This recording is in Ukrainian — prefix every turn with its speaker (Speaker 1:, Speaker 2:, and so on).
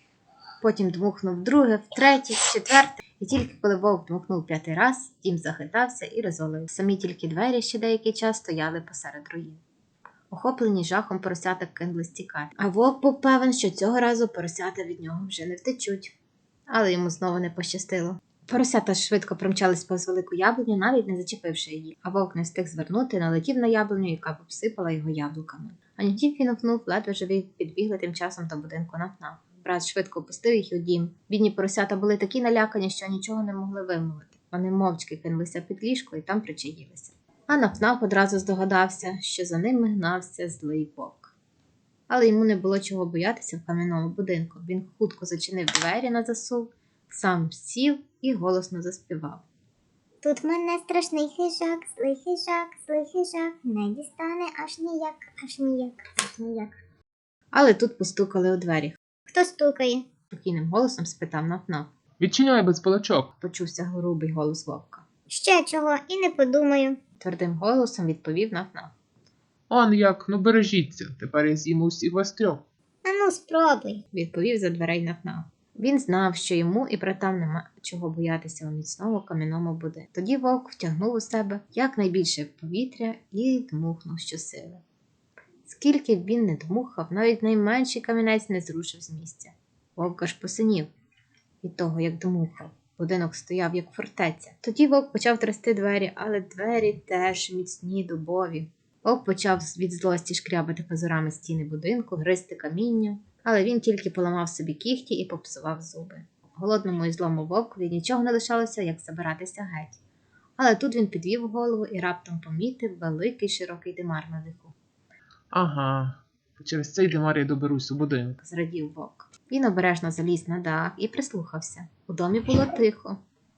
Speaker 1: Потім дмухнув друге, втретє, четверте. І тільки коли вовк дмухнув п'ятий раз, дім захитався і розвалив. Самі тільки двері ще деякий час стояли посеред руїн. Охоплені жахом поросята кинулись тікати. А вовк був певен, що цього разу поросята від нього вже не втечуть. Але йому знову не пощастило. Поросята швидко промчались повз велику яблуню, навіть не зачепивши її, а вовк не встиг звернути, налетів на яблуню, яка обсипала його яблуками. А тільки нуфнув, ледве живі підбігли тим часом до будинку нафнаф. Брат швидко опустив їх у дім. Бідні поросята були такі налякані, що нічого не могли вимовити. Вони мовчки кинулися під ліжко і там причаїлися. А нафнаф одразу здогадався, що за ними гнався злий вовк. Але йому не було чого боятися в кам'яному будинку. Він хутко зачинив двері на засув, сам сів і голосно заспівав.
Speaker 2: Тут мене страшний хижак, злий хижак, злий хижак, не дістане аж ніяк, аж ніяк, аж ніяк.
Speaker 1: Але тут постукали у двері.
Speaker 2: Хто стукає?
Speaker 1: Спокійним голосом спитав нафнаф.
Speaker 3: Відчиняй без балачок.
Speaker 1: Почувся грубий голос вовка.
Speaker 2: Ще чого, і не подумаю.
Speaker 1: Твердим голосом відповів нафнаф.
Speaker 3: Он як, ну бережіться, тепер я з'їм усіх вас трьох.
Speaker 2: Ану, спробуй.
Speaker 1: відповів за дверей нафнаф. Він знав, що йому і братам нема чого боятися у міцному кам'яному будинку. Тоді вовк втягнув у себе якнайбільше повітря і дмухнув щосили. Скільки б він не дмухав, навіть найменший камінець не зрушив з місця. Вовк аж посинів від того, як дмухав. Будинок стояв як фортеця. Тоді вовк почав трясти двері, але двері теж міцні дубові. Вовк почав від злості шкрябати пазурами стіни будинку, гризти каміння, але він тільки поламав собі кіхті і попсував зуби. Голодному і злому вовкові нічого не лишалося, як забиратися геть. Але тут він підвів голову і раптом помітив великий широкий димар на даху.
Speaker 3: Ага. Через цей димар я доберусь у будинок.
Speaker 1: Зрадів вовк. Він обережно заліз на дах і прислухався. У домі було тихо,